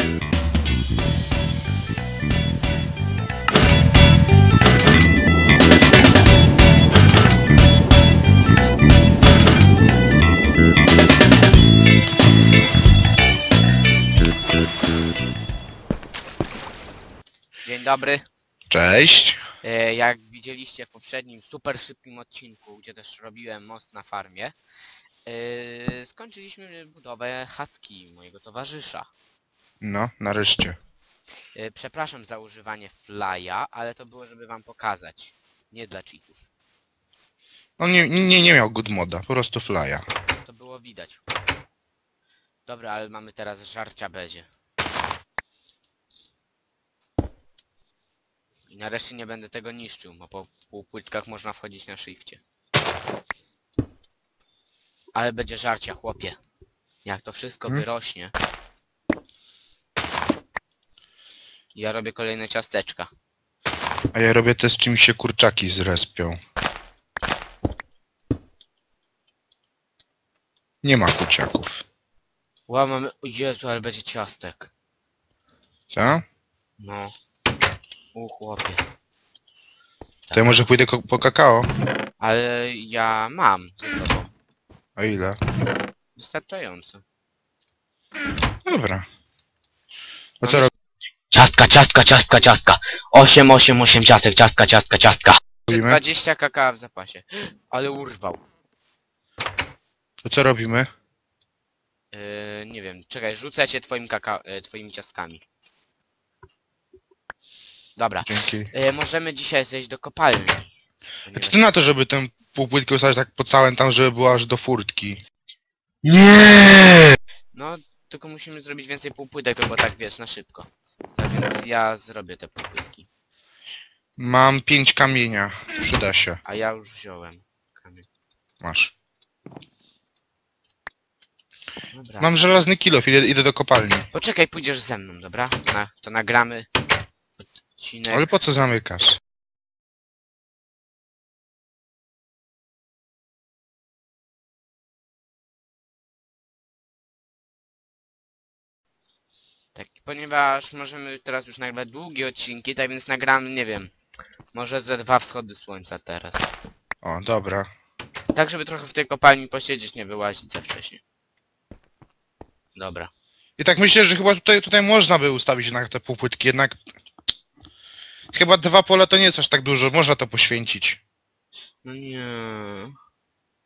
Dzień dobry. Cześć. E, Jak widzieliście w poprzednim super szybkim odcinku, gdzie też robiłem most na farmie, e, skończyliśmy budowę chatki mojego towarzysza. No, nareszcie. E, Przepraszam za używanie flya, ale to było, żeby wam pokazać. Nie dla cheatów. On nie, nie, nie miał good moda, po prostu flya. To było widać. Dobra, ale mamy teraz żarcia bezie. Nareszcie nie będę tego niszczył, bo po półpłytkach można wchodzić na shifcie. Ale będzie żarcia, chłopie. Jak to wszystko Hmm? wyrośnie. Ja robię kolejne ciasteczka. A ja robię te z czym się kurczaki zrespią. Nie ma kurczaków. Ła, mamy... O Jezu, ale będzie ciastek. Co? No. U chłopie. To ja może pójdę ko- po kakao? Ale ja mam ze sobą. A ile? Wystarczająco. Dobra. No co Ciastka, ciastka, ciastka, ciastka. 8, 8, 8 ciastek, ciastka, ciastka, ciastka. robimy? 20 kakao w zapasie. Ale urwał. To co robimy? Yy, nie wiem, czekaj, rzucę cię twoim kakao, yy, twoimi ciastkami. Dobra. Dzięki. Yy, możemy dzisiaj zejść do kopalni. Ponieważ... co ty na to, żeby tę półpłytkę ustawić tak po całym tam, żeby była aż do furtki? Nie! No, tylko musimy zrobić więcej półpłytek, bo tak wiesz, na szybko. Tak więc ja zrobię te półpłytki. Mam pięć kamienia. Przyda się. A ja już wziąłem. kamień. Masz. Dobra. Mam żelazny kilof, idę, idę do kopalni. Poczekaj, pójdziesz ze mną, dobra? To, na, to nagramy odcinek. Ale po co zamykasz? Tak, ponieważ możemy teraz już nagrać długie odcinki, tak więc nagramy, nie wiem, może ze dwa wschody słońca teraz. O, dobra. Tak, żeby trochę w tej kopalni posiedzieć, nie wyłazić za wcześnie. Dobra. I tak myślę, że chyba tutaj, tutaj można by ustawić jednak te półpłytki, jednak... Chyba dwa pola to nie jest aż tak dużo, można to poświęcić. No nie.